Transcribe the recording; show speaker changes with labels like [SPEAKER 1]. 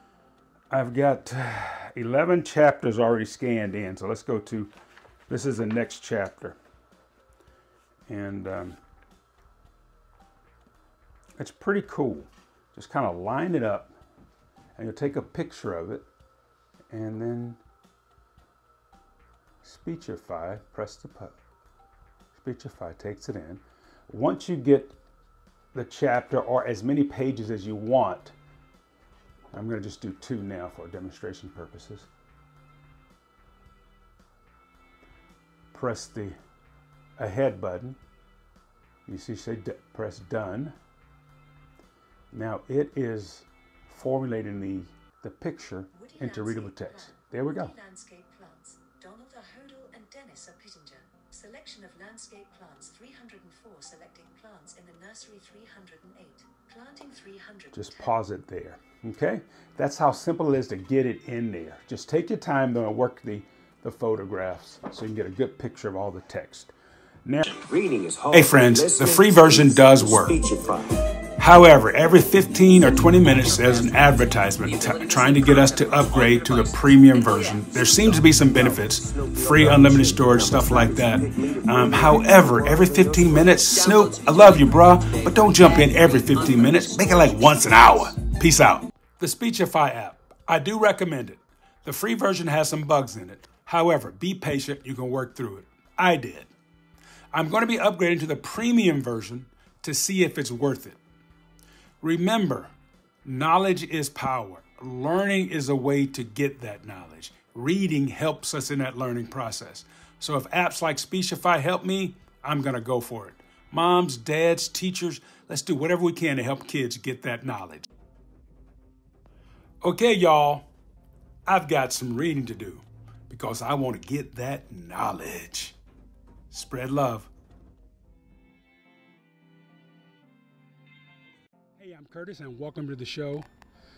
[SPEAKER 1] I've got 11 chapters already scanned in. So let's go to, this is the next chapter. And um, it's pretty cool. Just kind of line it up and you'll take a picture of it and then Speechify, press the button. Speechify takes it in. Once you get the chapter or as many pages as you want, I'm going to just do two now for demonstration purposes. Press the ahead button. You see, say press done. Now it is formulating the, the picture
[SPEAKER 2] Woody
[SPEAKER 1] into readable text. There we go.
[SPEAKER 2] Selection of landscape plants 304 selecting plants in the nursery 308. Planting 300.
[SPEAKER 1] Just pause it there. Okay? That's how simple it is to get it in there. Just take your time though and work the, the photographs so you can get a good picture of all the text. Now,
[SPEAKER 3] Reading is hard.
[SPEAKER 1] Hey, friends, the free version does work. However, every 15 or 20 minutes, there's an advertisement trying to get us to upgrade to the premium version. There seems to be some benefits, free unlimited storage, stuff like that. Um, however, every 15 minutes, Snoop, I love you, bruh, but don't jump in every 15 minutes. Make it like once an hour. Peace out. The Speechify app, I do recommend it. The free version has some bugs in it. However, be patient, you can work through it. I did. I'm going to be upgrading to the premium version to see if it's worth it. Remember, knowledge is power. Learning is a way to get that knowledge. Reading helps us in that learning process. So if apps like Speechify help me, I'm going to go for it. Moms, dads, teachers, let's do whatever we can to help kids get that knowledge. Okay, y'all, I've got some reading to do because I want to get that knowledge. Spread love. Curtis, and welcome to the show.